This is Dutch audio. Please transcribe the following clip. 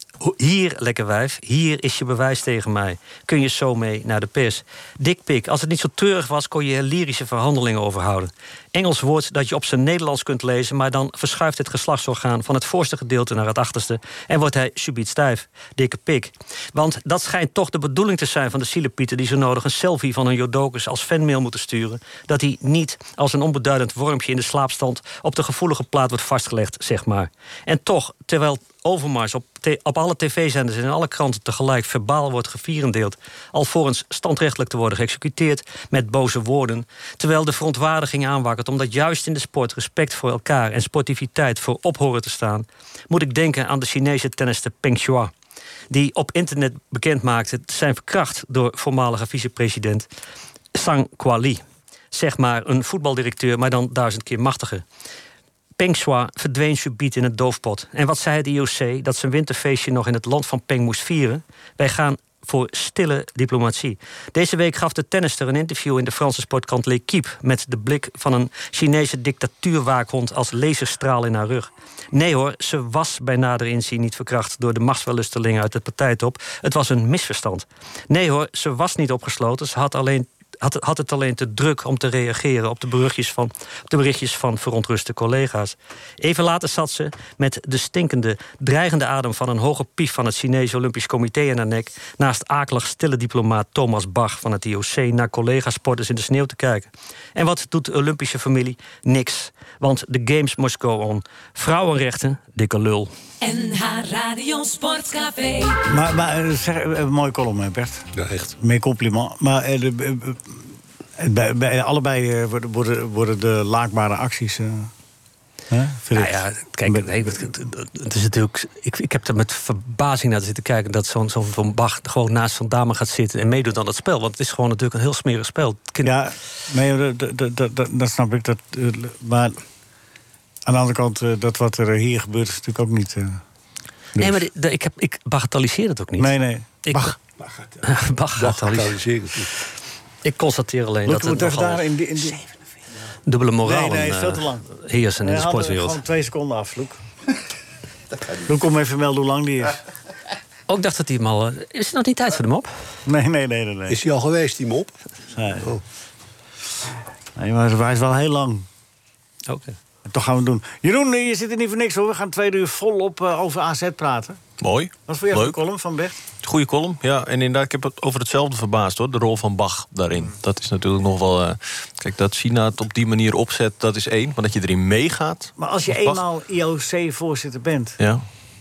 Ho- Hier, lekker wijf, hier is je bewijs tegen mij. Kun je zo mee naar de pers? Dikpik, als het niet zo treurig was, kon je er lyrische verhandelingen overhouden. Engels woord dat je op zijn Nederlands kunt lezen, maar dan verschuift het geslachtsorgaan van het voorste gedeelte naar het achterste en wordt hij subiet stijf. Dikke pik. Want dat schijnt toch de bedoeling te zijn van de zielepieten die zo nodig een selfie van hun jodokus als fanmail moeten sturen, dat hij niet als een onbeduidend wormpje in de slaapstand op de gevoelige plaat wordt vastgelegd, zeg maar. En toch, terwijl Overmars op, te- op alle tv-zenders en in alle kranten tegelijk verbaal wordt gevierendeeld, alvorens standrechtelijk te worden geëxecuteerd met boze woorden, terwijl de verontwaardiging aanwakkert omdat juist in de sport respect voor elkaar en sportiviteit voor ophoren te staan, moet ik denken aan de Chinese tennister Peng Shuai, die op internet bekendmaakte te zijn verkracht door voormalige vicepresident Sang Kwali, zeg maar een voetbaldirecteur, maar dan duizend keer machtiger. Pengswa verdween subiet in het doofpot. En wat zei het IOC? Dat zijn winterfeestje nog in het land van Peng moest vieren. Wij gaan voor stille diplomatie. Deze week gaf de tennister een interview in de Franse sportkant L'Équipe... met de blik van een Chinese dictatuurwaakhond als laserstraal in haar rug. Nee hoor, ze was bij nader inzien niet verkracht... door de machtswellustelingen uit de partijtop. Het was een misverstand. Nee hoor, ze was niet opgesloten. Ze had alleen had, had het alleen te druk om te reageren op de, berichtjes van, op de berichtjes van verontruste collega's. Even later zat ze met de stinkende, dreigende adem van een hoge pief van het Chinese Olympisch Comité in haar nek. naast akelig stille diplomaat Thomas Bach van het IOC naar collega-sporters in de sneeuw te kijken. En wat doet de Olympische familie? Niks. Want de games must go on. Vrouwenrechten, dikke lul. NH Radio Sportcafé. Maar, maar eh, zeg, eh, een mooie column, hè, Bert. Ja, echt. Meer compliment. Maar eh, de- eh, eh, bij, bij allebei eh, worden, worden, worden de laakbare acties. eh, hè, verricht. Nou ja, kijk, nee, het, het- het is natuurlijk. Ik, ik heb er met verbazing naar zitten kijken dat zo'n zo'n Van Bach gewoon naast Van Dame gaat zitten en meedoet aan dat spel. Want het is gewoon natuurlijk een heel smerig spel. Kind- Ja, nee, dat- dat, dat, dat, dat- dat snap ik. Dat, eh, maar aan de andere kant, eh, dat wat er hier gebeurt, is natuurlijk ook niet. eh, nee, maar dit- ik, heb, ik bagatelliseer het ook niet. nee, nee. Ik, Bach. bagatelliseer. Ik constateer alleen dat Moeten we het het even nogal daar in die. In die... dubbele moraal Nee, nee, is veel te lang. heersen in de Nee, hadden we sportwereld. Gewoon twee seconden af, Loek. Loek, kom even melden hoe lang die is. Ook dacht dat hij hem al. eh, Is het nog niet tijd voor hem op? Nee, nee, nee, nee. nee. Is hij al geweest, die mop? Nee. Oh. Nee, maar hij is wel heel lang. Oké. En Toch gaan we het doen. Jeroen, eh, je zit er niet voor niks hoor. We gaan twee uur volop eh, over AZ praten. Mooi. Wat voor jou de Leuk. column van Bert? Goede column. Ja, en inderdaad, ik heb het over hetzelfde verbaasd hoor. De rol van Bach daarin. Dat is natuurlijk nog wel. eh, kijk, dat China het op die manier opzet, dat is één. Maar dat je erin meegaat. Maar als je Bach- eenmaal IOC-voorzitter bent, Ja.